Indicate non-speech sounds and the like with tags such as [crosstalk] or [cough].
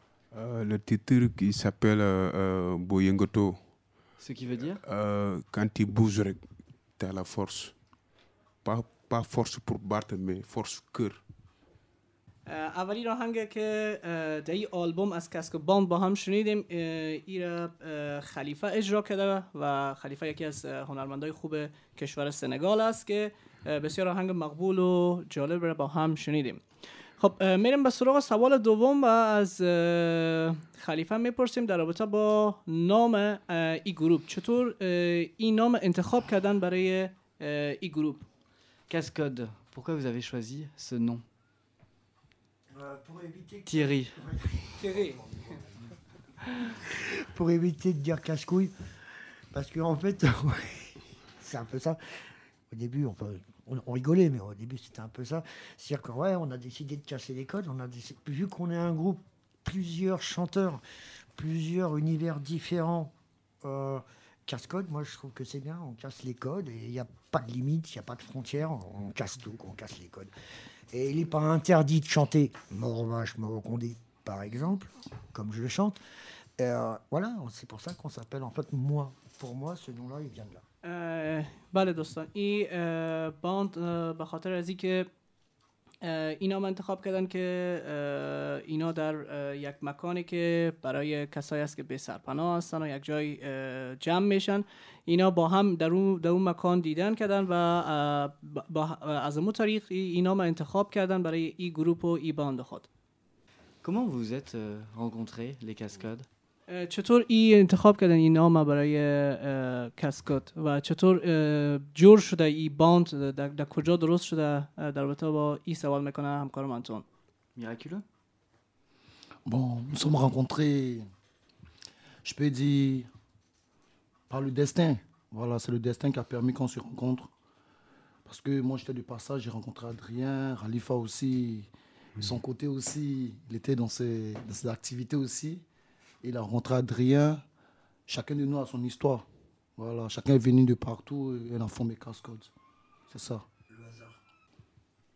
Euh, le titre qui s'appelle euh, Boyengoto. Ce qui veut dire? Quand tu bouges, tu as la force. Pas force pour battre, mais force cœur. اه، اولین آهنگ که در آلبوم از کسک باند با هم شنیدیم اه، این را اه، خلیفه اجرا کرده و خلیفه یکی از هنرمندای خوب کشور سنگال است که بسیار آهنگ مقبول و جالب را با هم شنیدیم. خب میریم به سراغ سوال دوم و از خلیفه می‌پرسیم در رابطه با نام این گروپ. چطور این نام انتخاب کردن برای این گروپ؟ Cascode, pourquoi vous avez choisi ce nom? Pour éviter Thierry. [laughs] [laughs] pour éviter de dire casse-couille. Parce qu'en fait, [laughs] c'est un peu ça. Au début, on, peut- on- on rigolait, mais au début, c'était un peu ça. C'est-à-dire que, ouais, on a décidé de casser les codes. On a décidé- vu qu'on est un groupe, plusieurs chanteurs, plusieurs univers différents, euh, casse-code, moi, je trouve que c'est bien. On casse les codes et il n'y a pas de limite, il n'y a pas de frontières. On casse tout, on casse les codes. Et il n'est pas interdit de chanter Moromache, Morocondé, par exemple, comme je le chante. Euh, voilà, c'est pour ça qu'on s'appelle en fait moi. Pour moi, ce nom-là, il vient de là. Euh, بله دوستان این باند به اینا هم انتخاب کردن که اینا در یک مکانی که برای کسایی است که به سرپناه هستن و یک جای جمع میشن اینا با هم در اون, در اون مکان دیدن کردن و با- از اون طریق ای- اینا هم انتخاب کردن برای این گروپ و این باند خود. Comment vous êtes euh, rencontrés, les Cascodes اه، چطور این انتخاب کردن این نام برای کسکت و چطور جور شده؟ این باند در, در, کجا درست شده؟ در رابطه با این سوال میکنه همکارم انتون. Miraculeux Bon, nous sommes rencontrés, je peux dire, par le destin. Voilà, c'est le destin qui a permis qu'on se rencontre. Parce que moi, j'étais du passage, j'ai rencontré Adrien, Khalifa aussi, de son côté aussi, il était dans ses, dans ses activités aussi. Il a rencontré Adrien. Chacun de nous a son histoire. Chacun est venu de partout et a formé Cascodes. C'est ça. Le hasard.